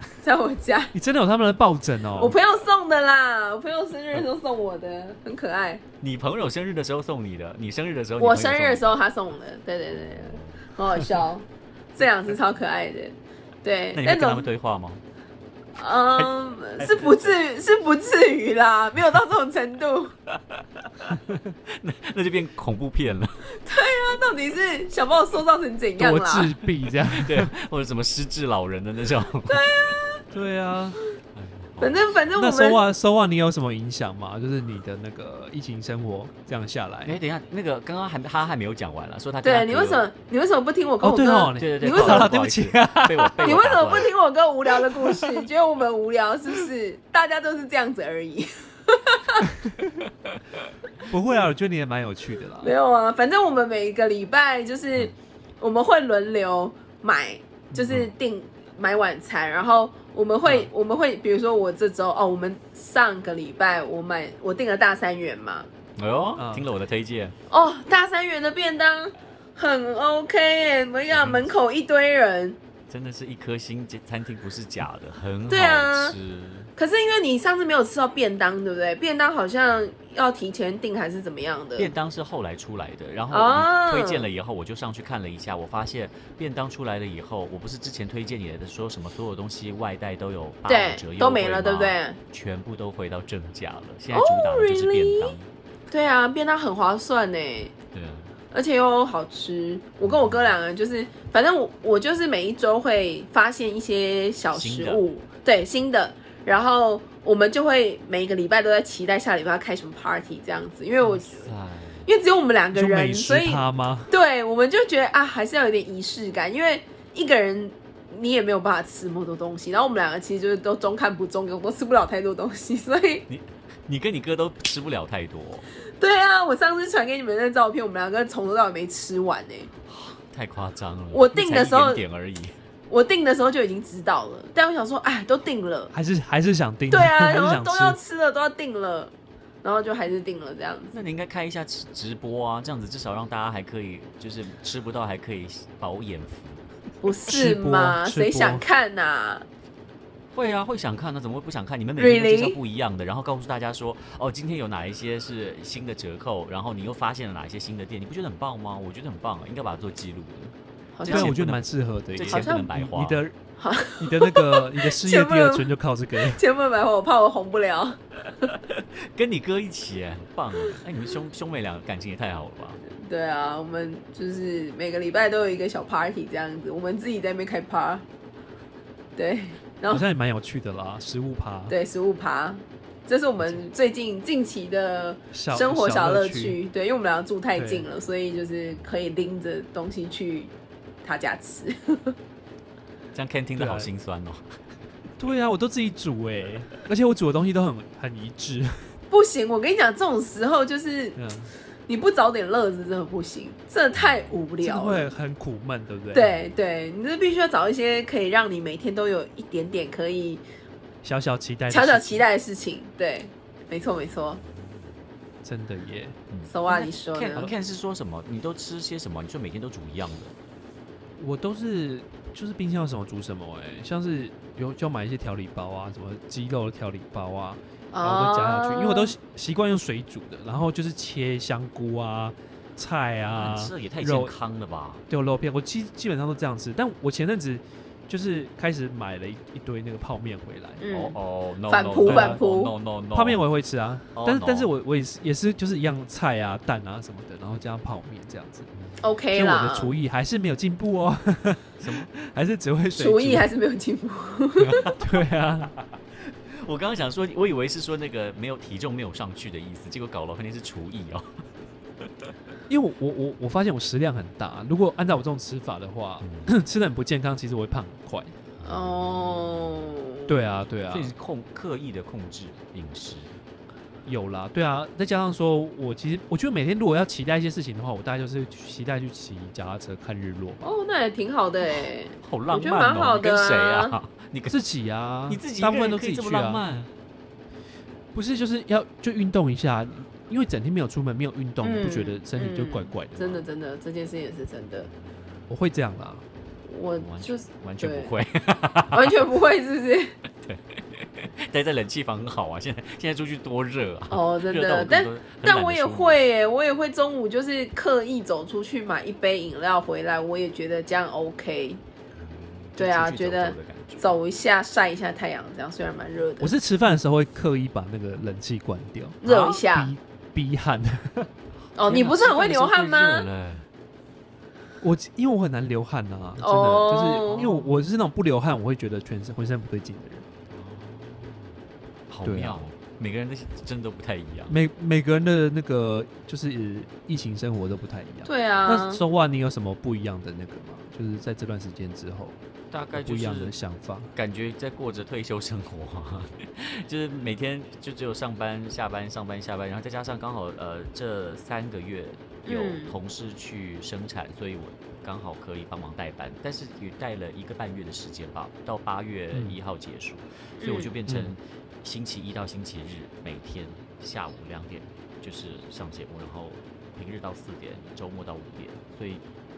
在我家，你真的有他们的抱枕哦？我朋友送的啦，我朋友生日的时候送我的，很可爱。你朋友生日的时候送你的，你生日的时候你我朋友生日的送时候他送的，对对对，很好笑，这两只超可爱的。对你，那你会那跟他种们对话吗？嗯，是不至于是不至于啦，没有到这种程度。那就变恐怖片了， 他到底是想把我塑造成怎样多啦自？闭这样？对，或者什么失智老人的那种。 对啊，反正反正我那收们啊收啊，你有什么影响吗？就是你的那个疫情生活这样下哎，来，等一下，那个刚刚还他还没有讲完啊了，说他跟他对你哥为什么你为什么不啊听我跟哦我对哥哦？，对对对，你为什么不好对不意思起？啊被我被我你为什打么断不听我哥无聊的故事？你觉得我们无聊是不是？大家都是这样子而已。不会啊，我觉得你也蛮有趣的啦没。有啊，反正我们每个礼拜嗯就是我们会轮流买，就是订买晚餐，然后我们会、嗯我们会比如说我这周哦，我们上个礼拜我买我订了大三元嘛，哎呦，嗯听了我的推荐，哦，大三元的便当很 OK 耶，我跟你嗯讲门口一堆人，真的是一颗星餐厅不是假的，很对啊好吃。可是因为你上次没有吃到便当，对不对？便当好像要提前订还是怎么样的？便当是后来出来的，然后哦你推荐了以后，我就上去看了一下，我发现便当出来了以后，我不是之前推荐你的说什么所有东西外带都有八对五折优惠，都没了，吗对不？对？全部都回到正价了，现在主打的就是便当。对啊，便当很划算欸呢。对啊，而且又好吃。我跟我哥两个人就是，反正我我就是每一周会发现一些小食物，对新的，然后我们就会每一个礼拜都在期待下礼拜要开什么 party 这样子，因为我塞，因为只有我们两你个说美人，食所以趴吗？对我们就觉得啊，还是要有点仪式感，因为一个人。你也没有办法吃那么多东西，然后我们两个其实就是都中看不中用，都吃不了太多东西，所以你跟你哥都吃不了太多，对啊，我上次传给你们那照片，我们两个从头到尾没吃完欸呢、太夸张了。我订的时候那才一点点而已，我订的时候就已经知道了，但我想说，哎，都订 了，还是还是想订？对啊，还是然后想都要吃？吃了，都要订了，然后就还是订了这样子。那你应该开一下直直播啊，这样子至少让大家还可以，就是吃不到还可以饱眼福。不是嘛？吃播吃播谁想看呐、啊？会啊，会想看的，怎么会不想看？你们每天都介 Really？绍不一样的，然后告诉大家说，哦，今天有哪一些是新的折扣，然后你又发现了哪一些新的店，你不觉得很棒吗？我觉得很棒啊，应该把它做记录的，好对像啊，这我觉得蛮适合的耶。这你钱不能白花。你的好你的那个你的事业全部第二春就靠这 个。千万别我怕我红不了。跟你哥一起，很棒啊！哎，你们兄兄妹俩感情也太好了吧？对啊，我们就是每个礼拜都有一个小 party 这样子，我们自己在那边开趴。对，然好后像也蛮有趣的啦，食物趴，对十五趴，这是我们最近近期的小生活小乐乐。趣。对，因为我们两个住太近了，所以就是可以拎着东西去他家吃。这样 Ken 听得对啊好心酸哦。对啊，我都自己煮哎、而且我煮的东西都很很一致。不行，我跟你讲，这种时候就是嗯，你不找点乐子真的不行，真的太无真的聊了。会很苦闷，对不对？，对对，你这必须要找一些可以让你每天都有一点点可以小小期待，小小期，待的事情。对，没错没错。真的耶。 So what 啊你说看呢？看嗯是说什么？你都吃些什么？你说每天都煮一样的，我都是就是冰箱有什么煮什么，哎，像是有就要买一些调理包啊，什么鸡肉的调理包啊，哦然后都加下去，因为我都习习惯用水煮的，然后就是切香菇啊、菜啊你、哦吃的也太健肉康了吧？丢肉片，我基基本上都这样吃。但我前阵子就是开始买了一一堆那个泡面回来，哦嗯，哦，no 反 no 扑 no 反 no 扑 no no no，泡面我也会吃啊，哦但是 no 但是我我也是也是就是一样菜啊、蛋啊什么的，然后加上泡面这样子。所 OK 以我的啦。厨艺还是没有进步哦， 什么还是只会水煮厨艺还是没有进步。对啊，我刚刚想说，我以为是说那个没有体重没有上去的意思，结果搞了半天是厨艺哦。因为我我我我发现我食量很大，如果按照我这种吃法的话，嗯吃的很不健康，其实我会胖很快。哦，对啊，对啊所，以是控刻意的控制饮食，有啦，对啊，再加上说我其实我觉得每天如果要期待一些事情的话，我大概就是期待去骑脚踏车看日落吧，哦，那也挺好的哎。好浪我觉得漫哦！蛮好你跟的谁啊啊？ 你跟自己啊， 你自己一大个部分人都可自己以这么去浪啊，漫，不是就是要就运动一下，因为整天没有出门没有运动，嗯你不觉得身体就怪怪的、真的，真的，这件事情也是真的。我会这样啦。我完全就是完全对不会。 完全不会，是不是？待在冷气房很好啊，现在现在出去多热啊！哦， 真热到我的，根本都但很懒但得我也出门，会耶，我也会中午就是刻意走出去买一杯饮料回来，我也觉得这样 OK，就对啊出去觉走得走的感觉走一下晒一下太阳，这样虽然蛮热的，我是吃饭的时候会刻意把那个冷气关掉，热一下。逼逼汗。 哦，你不是很会流汗天哪吃饭的时候太？热吗了我因为我很难流汗呐、真的哦就是因为我我是那种不流汗我会觉得全身浑身不对劲的人。好对啊妙哦！每个人的真的都不太一样。每每个人的那个就是呃疫情生活都不太一样。对啊那，说话你有什么不一样的那个吗？就是在这段时间之后，大概不就一是样的想法。感觉在过着退休生活 啊、就是每天就只有上班、下班、上班、下班，然后再加上刚好呃这三个月有嗯同事去生产，所以我刚好可以帮忙代班，但是也带了一个半月的时间吧，到八月嗯一号结束，所以我就变成嗯星期一到星期日每天下午两点就是上节目，然后平日到四点，周末到五点，所以。